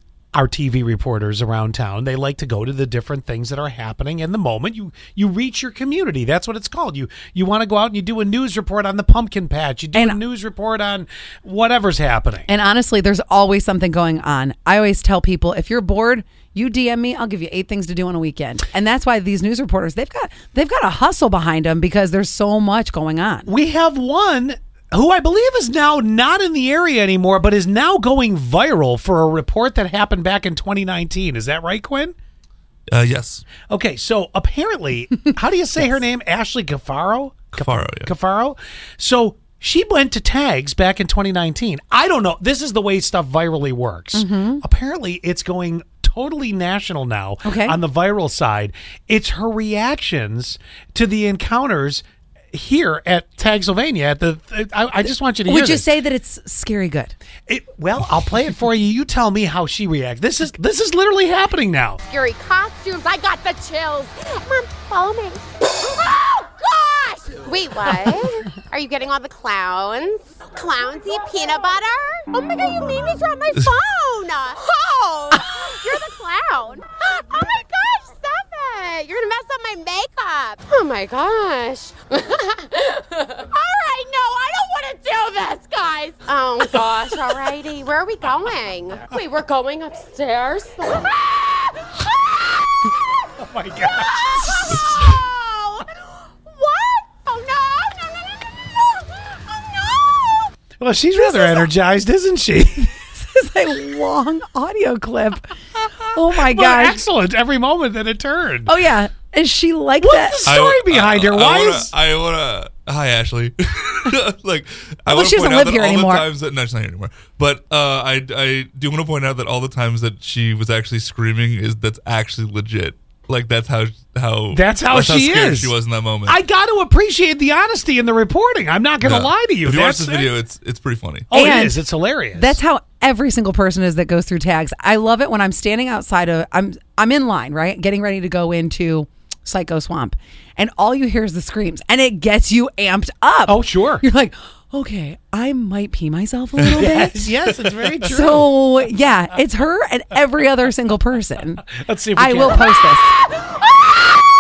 our TV reporters around town they like to go to the different things that are happening in the moment. You you reach your community. That's what it's called. You you want to go out and you do a news report on the pumpkin patch. You do a And- news report on whatever's happening. And honestly, there's always something going on. I always tell people if you're bored, you DM me. I'll give you eight things to do on a weekend. And that's why these news reporters they've got they've got a hustle behind them because there's so much going on. we have one who I believe is now not in the area anymore, but is now going viral for a report that happened back in 2019. Is that right, Quinn? Uh, yes. Okay, so apparently, how do you say her name? Ashley Gaffaro? Cafaro. Yeah. Gaffaro? So she went to tags back in 2019. I don't know. This is the way stuff virally works. Mm-hmm. Apparently, it's going totally national now Okay. on the viral side. It's her reactions to the encounters here at Tagsylvania. At the, I, I just want you to hear Would you this. say that it's scary good? It- well, I'll play it for you. You tell me how she reacts. This is this is literally happening now. scary costumes. I got the chills. Mom, follow me. Oh, gosh! Wait, what? Are you getting all the clowns? Clowns eat peanut butter? Oh my god, you made me drop my phone! Oh! You're the clown. Oh my gosh, stop it! You're gonna mess up my makeup. Oh my gosh. all right, no, I don't want to do this, guys. Oh gosh, alrighty. Where are we going? Wait, we're going upstairs? Oh my god. Oh! What? Oh no! No! No! No! No! no. Oh no! Well, she's rather energized, isn't she? This is a long audio clip. Oh Well, my gosh. excellent every moment that it turned. Oh yeah. Is she like that? What's the story behind her? Why I wanna, is I wanna? Hi, Ashley. like, I Well, want she to doesn't point out live that here all anymore. the times that no, she's not here anymore. But uh, I, I do want to point out that all the times that she was actually screaming is that's actually legit. Like that's how how That's how she scared is. She was in that moment. I got to appreciate the honesty in the reporting. I'm not going to Yeah. lie to you. If you watch That's this video, it's it's pretty funny. Oh, it And is. It's hilarious. That's how every single person is that goes through tags. I love it when I'm standing outside of I'm I'm in line, right? Getting ready to go into Psycho Swamp. And all you hear is the screams and it gets you amped up. Oh, sure. You're like, "Okay, I might pee myself a little bit." yes, it's very true. So, yeah, it's her and every other single person. Let's see if we I can- will post this.